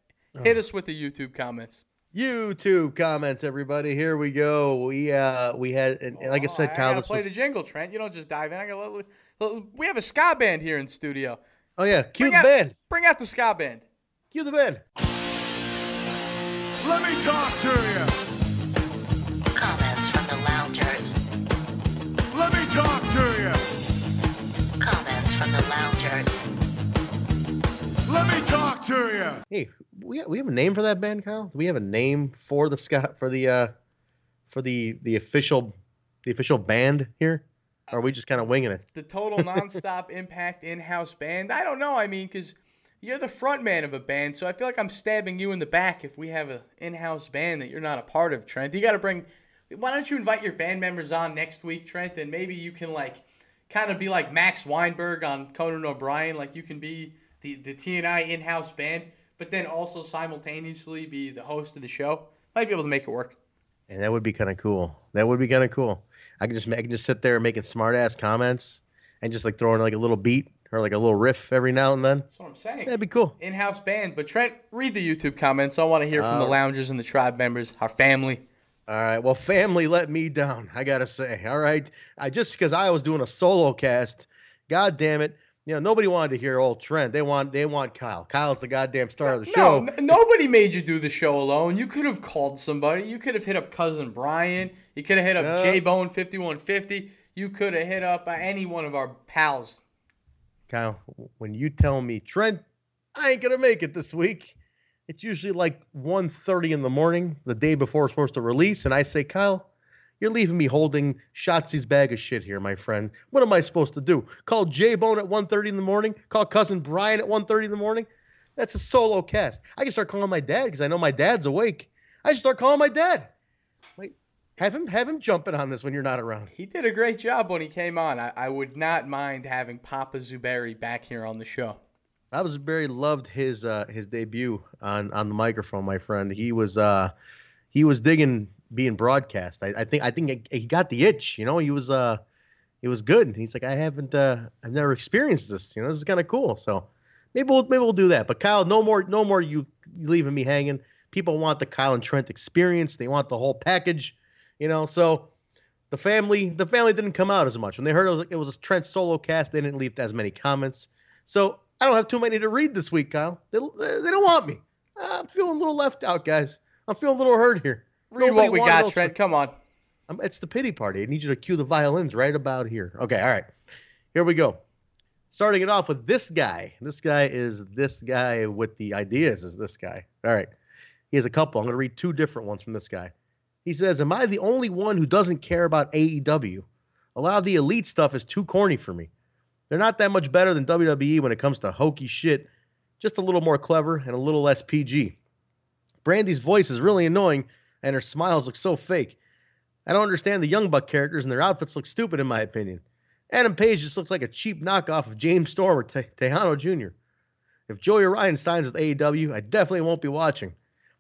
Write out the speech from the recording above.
hit us with the YouTube comments. YouTube comments, everybody. Here we go. We uh we had and like I Oh, said, I Kyle, gotta play was the jingle, Trent. You don't just dive in. I gotta let- let- we have a ska band here in studio. Oh yeah, cue Bring the out, band. Bring out the ska band. Cue the band. Let me talk to you. Comments from the loungers. Let me talk to you. Comments from the loungers. Let me talk to you. Hey, we we have a name for that band, Kyle? Do we have a name for the Scott for the uh for the the official the official band here? Or are we just kind of winging it? The total nonstop impact in-house band. I don't know. I mean, because you're the front man of a band, so I feel like I'm stabbing you in the back if we have an in-house band that you're not a part of, Trent. You got to bring. Why don't you invite your band members on next week, Trent, and maybe you can like kind of be like Max Weinberg on Conan O'Brien, like you can be the the TNI in-house band, but then also simultaneously be the host of the show. Might be able to make it work. And that would be kind of cool. That would be kind of cool. I can just I can just sit there making smart ass comments and just like throwing like a little beat or like a little riff every now and then. That's what I'm saying. That'd be cool. In-house band. But Trent, read the YouTube comments. I want to hear from the Uh, loungers and the tribe members, our family. All right. Well, family let me down. I gotta say. All right. I just because I was doing a solo cast. God damn it. You know nobody wanted to hear old Trent. They want they want Kyle. Kyle's the goddamn star of the No, show. n- nobody made you do the show alone. You could have called somebody. You could have hit up cousin Brian. You could have hit up Yeah. J Bone fifty one fifty. You could have hit up uh, any one of our pals. Kyle, when you tell me Trent, I ain't gonna make it this week. It's usually like 1.30 in the morning, the day before it's supposed to release, and I say, Kyle, you're leaving me holding Shotzi's bag of shit here, my friend. What am I supposed to do? Call J Bone at 1.30 in the morning? Call cousin Brian at 1.30 in the morning? That's a solo cast. I can start calling my dad because I know my dad's awake. I should start calling my dad. Wait, have him have him jumping on this when you're not around. He did a great job when he came on. I, I would not mind having Papa Zuberi back here on the show. I was very loved his uh his debut on on the microphone, my friend. He was uh he was digging being broadcast. I, I think I think he got the itch. You know, he was uh he was good. And he's like, I haven't uh I've never experienced this. You know, this is kind of cool. So maybe we'll maybe we'll do that. But Kyle, no more no more you leaving me hanging. People want the Kyle and Trent experience. They want the whole package. You know, so the family the family didn't come out as much when they heard it was, it was a Trent solo cast. They didn't leave as many comments. So I don't have too many to read this week, Kyle. They, they don't want me. I'm feeling a little left out, guys. I'm feeling a little hurt here. Read Nobody what we got, Trent. Come on. Um, it's the pity party. I need you to cue the violins right about here. Okay, all right. Here we go. Starting it off with this guy. This guy is this guy with the ideas, is this guy. All right. He has a couple. I'm going to read two different ones from this guy. He says, Am I the only one who doesn't care about AEW? A lot of the elite stuff is too corny for me. They're not that much better than WWE when it comes to hokey shit, just a little more clever and a little less PG. Brandi's voice is really annoying, and her smiles look so fake. I don't understand the Young Buck characters, and their outfits look stupid, in my opinion. Adam Page just looks like a cheap knockoff of James Storm or Te- Texano Jr. If Joey Ryan signs with AEW, I definitely won't be watching.